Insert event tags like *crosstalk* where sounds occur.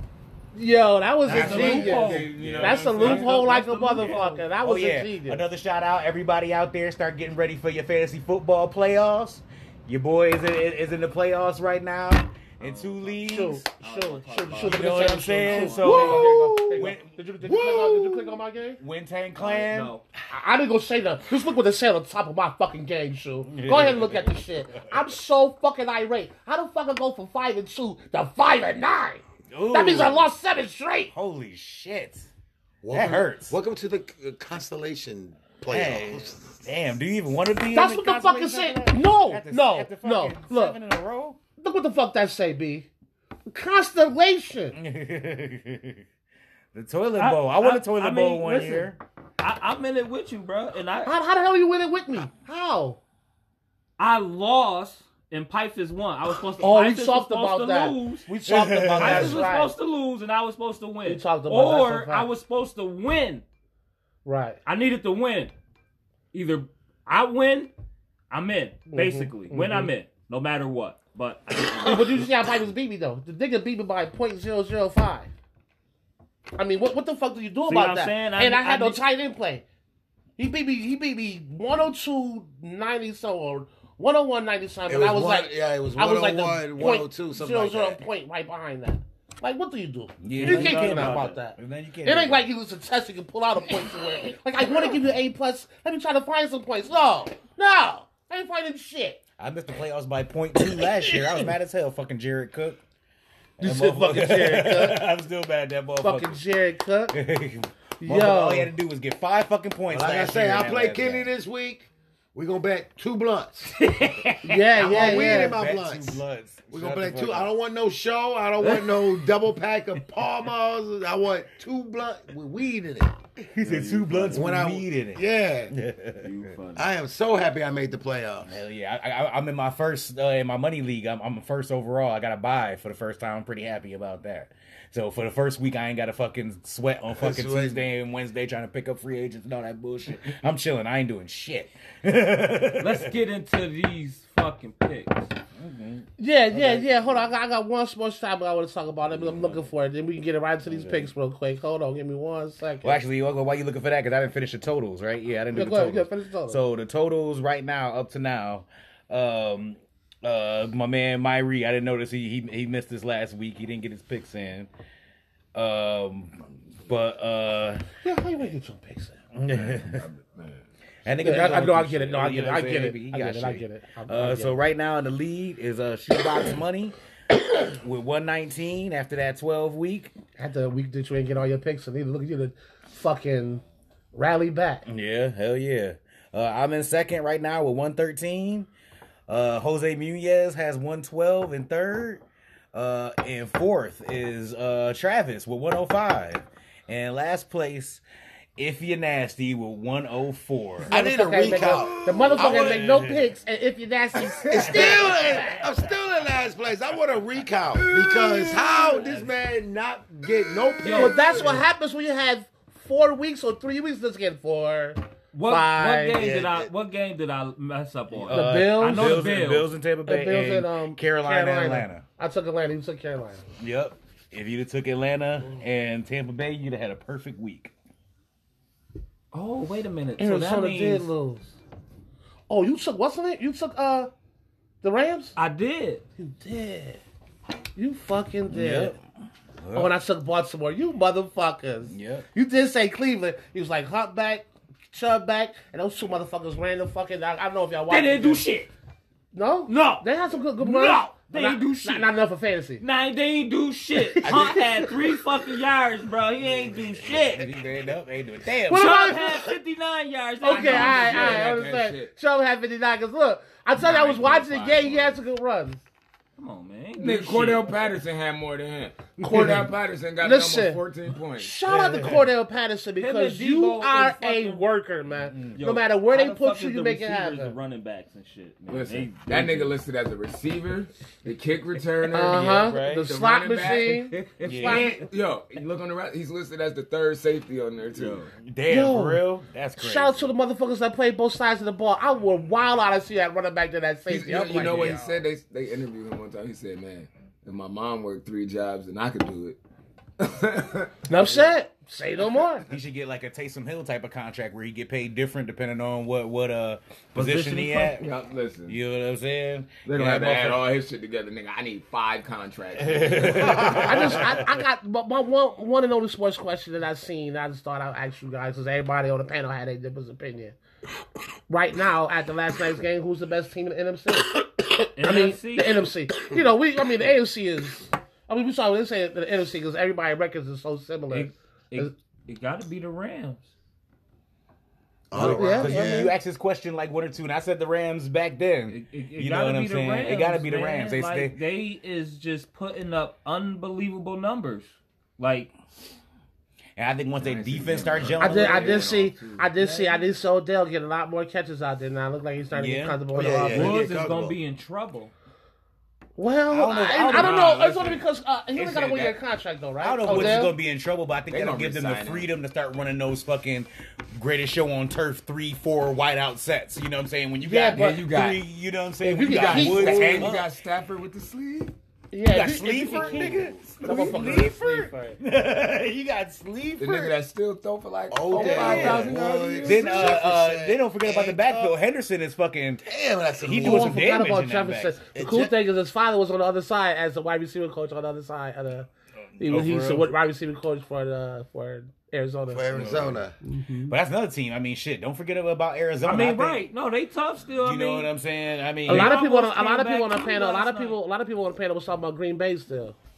Yo, that was that's a what a it loophole. genius. is, you know That's a what I'm saying? loophole like That's a the loophole. motherfucker. That Oh was yeah! a genius. Another shout out, everybody out there. Start getting ready for your fantasy football playoffs. Your boy is in, is in the playoffs right now in two leagues. Shoot, shoot, shoot, shoot. You know what I'm saying? So- Woo! Did you, did, you click on, did you click on my game? Wintang Clan. No. I, I didn't go say that. Just look what they said on top of my fucking game, shoe. Go ahead and look at this shit. I'm so fucking irate. How the fuck I go from five and two to five and nine? That means I Ooh. lost seven straight. Holy shit! Welcome- hurts. Welcome to the uh, constellation Hey, playoffs. damn! Do you even want to be? That's in what the fuck it consolation said. tournament? No, After- no, after no. fucking Look. seven in a row. *laughs* Look what the fuck that say, B. Constellation. the toilet I- bowl. I, won I- a toilet I mean, bowl one listen. year. I, I'm in it with you, bro. And I How, how the hell you win it with me? How? I lost and Pifus won. I was supposed to. Oh, we Pifus was talked supposed about to that. Lose. We talked about *laughs* I that. was That's right. supposed to lose and I was supposed to win. We talked about that, that's or a fact. I was supposed to win. Right. I needed to win. Either I win, I'm in. Mm-hmm. Basically, win, I'm in. No matter what. But I didn't win. But you see how Pipers beat me though. The nigga beat me by .005. I mean, what what the fuck do you do about what I'm that? saying? I- and I had I no need- tight end play. He beat me. He beat me 102 90 so or 101 90 something. It And I was was one- like, yeah, it was I was like the 101, point 102, something like zero that. point right behind that. Like, what do you do? you Yeah, you can't thought get about about that. that. No, you can't it do ain't that. like you was a test. You can pull out a point somewhere. like I want to give you a plus. Let me try to find some points. No, no, I ain't finding shit. I missed the playoffs by point two last year. I was mad as hell, fucking Jared Cook. You That said motherfucker- fucking Jared Cook. *laughs* I'm still mad at that Fucking motherfucker. Jared Cook. *laughs* Motherfucker, All he had to do was get five fucking points. *laughs* Like I last say, year in I that play last Kenny game. this week. We're gonna bet two blunts. Yeah, I'm yeah, gonna win yeah. him out. Bet blunts. two bloods. We're gonna Shut play the two. fuck I up. don't want no show. I don't want no double pack of Pall Malls. I want two blunt with weed in it. He said two bloods When when I I needed it. Yeah, You funny. I am so happy I made the playoffs. Hell yeah! I, I, I'm in my first uh, in my money league. I'm, I'm first overall. I got a buy for the first time. I'm pretty happy about that. So for the first week, I ain't got to fucking sweat on fucking *laughs* Sweat. Tuesday and Wednesday trying to pick up free agents and all that bullshit. I'm chilling. I ain't doing shit. Let's get into these fucking picks. Yeah, yeah, yeah. Hold on, I got, I got one more topic I want to talk about. I'm, I'm looking for it. Then we can get it right into these picks real quick. Hold on, give me one second. Well, actually, why why you looking for that? Because I didn't finish the totals, right? Yeah, I didn't do Yeah, the go ahead, totals. yeah, finish the totals. So the totals right now, up to now, um, uh, my man Myrie, I didn't notice he, he he missed this last week. He didn't get his picks in. Um, but uh, yeah, how you gonna get your picks? in? *laughs* I, think Yeah, I- I know, I get it. No, I get it. I get it. I get it. I get it. I- I Uh, get so it. right now in the lead is uh, Shoebox Money with one nineteen after that twelve week. After a week that you ain't get all your picks, and need to look at you to fucking rally back. Yeah, hell yeah. Uh, I'm in second right now with 113. Uh, Jose Munez has 112 in third. Uh, and fourth is uh, Travis with 105. And last place, If You're Nasty with 104. I did a Motherfucker ain't make no- recount. The I motherfucker wanna- ain't make no picks, and if you're *laughs* nasty, It's still, in, I'm still in last place. I want a recount because how this man not get no picks? well, that's what happens when you have four weeks or three weeks. Let's get four. What, Five. what game did I? Yeah. What game did I mess up on? Uh, The Bills. I know the Bills, and- Bills. Bills and Tampa The Bay. Bills and, and um, Carolina, and Atlanta. I took Atlanta. You took Carolina. Yep. If you'd have took Atlanta and Tampa Bay, you'd have had a perfect week. Oh, wait a minute. So that Arizona did means lose. Oh, you took what's in it? You took uh the Rams? I did. You did. You fucking did. Oh, and I took Baltimore. You motherfuckers. Yep. You did say Cleveland. He was like Humpback, Chubback, and those two motherfuckers ran the fucking. I, I don't know if y'all watched. They didn't do it. shit. No, No. They had some good, good No. runs. They Not- didn't do not- shit. Not enough for fantasy. Nah, they ain't do shit. Hunt had three fucking yards, bro. He ain't do shit. They ain't, up, they ain't doing damn. What Chubb about- had 59 yards. They *laughs* ain't Okay, all do right, shit. all right, I that understand. shit. Chubb had 59, because look, I tell you, I was watching the 9.5 game, he had some good runs. Come on, man. Nigga, Cordell Patterson had more *laughs* than him. Cordell Patterson got Listen. almost 14 points. Shout out to Cordell Patterson because and you Debo are is a fucking- worker, man. Yo, no matter where how they the put fuck you, is you the make it receivers, The happen. running backs and shit. Man. Listen, They- that they- nigga listed as a receiver, the kick returner, Uh huh. Yeah, right. The The slot running back. *laughs* machine. Yeah. And, yo, you look on the right. He's listed as the third safety on there too. Damn, Yo. for real? That's crazy. Shout out to the motherfuckers that played both sides of the ball. I were wild out to see that running back to that He's- safety. you, I'm you like, know what he yo. said? They they interviewed him one time. He said, "Man, if my mom worked three jobs, then I could do it." *laughs* Enough said. Say no more. He should get like a Taysom Hill type of contract where he get paid different depending on what what uh Position position he he play. at. Y'all, listen, You know what I'm saying? they're gonna Yeah, have to add motherfucker- all his shit together, nigga. I need five *laughs* contracts. I just, I, I got my, my one, one and only sports question that I seen. I just thought I'd ask you guys because everybody on the panel had a different opinion. Right now, at the last night's game, who's the best team in the NFC? I mean, NFC? the NFC. You know, we. I mean, the AFC is. I mean, we saw this say the NFC because everybody records is so similar. It, it, it gotta be the Rams. All Yeah. around. Because Oh, you, you asked this question like one or two, and I said the Rams back then. It, it, it you know gotta what be I'm the saying? Rams, it got to be the man. Rams. They, like, they, they is just putting up unbelievable numbers. Like and I think once their defense see starts gelling, I did. a I little did bit- see. I did see. I did see Odell get a lot more catches out there. Now it looked like he's starting to Yeah. get comfortable. Oh, with the yeah, yeah. offense. Woods get is gonna comfortable. be in trouble. Well, I don't know. I, I don't don't know. know. It's only because uh, he only got a said one year that- contract though, right? I don't know what's Odell? going to be in trouble, but I think They that'll gonna give them the resign him. freedom to start running those fucking greatest show on turf three, four whiteout sets. You know what I'm saying? When you Yeah, got, but- three, you, got you know what I'm saying? you When you got got, Heat, Woods, that's- and uh, you got Stafford with the sleeve. Yeah, you got if you- if you Sleeper, can- nigga. That motherfucker Sleeper. *laughs* you got The nigga Sleeper. that still throw for like Oh, oh, five thousand dollars. a year. yeah. Then uh, uh, Jefferson. they don't forget about the Ain't backfield. Henderson is fucking. Damn, that's a He Oh, doing I some forgot damage about in that back. Jefferson. The It cool ju- thing is his father was on the other side as the wide receiver coach on the other side. Of the, he Oh, was for he's the real? wide receiver coach for the, for Arizona. For Arizona. But that's another team. I mean, shit. Don't forget about Arizona. I mean, think- right? No, they tough still. I You know mean, what I'm saying? I mean, a lot of They people, on, almost a lot of came people on the back two panel, a lot of last people, a lot of people on the panel was talking about Green Bay still.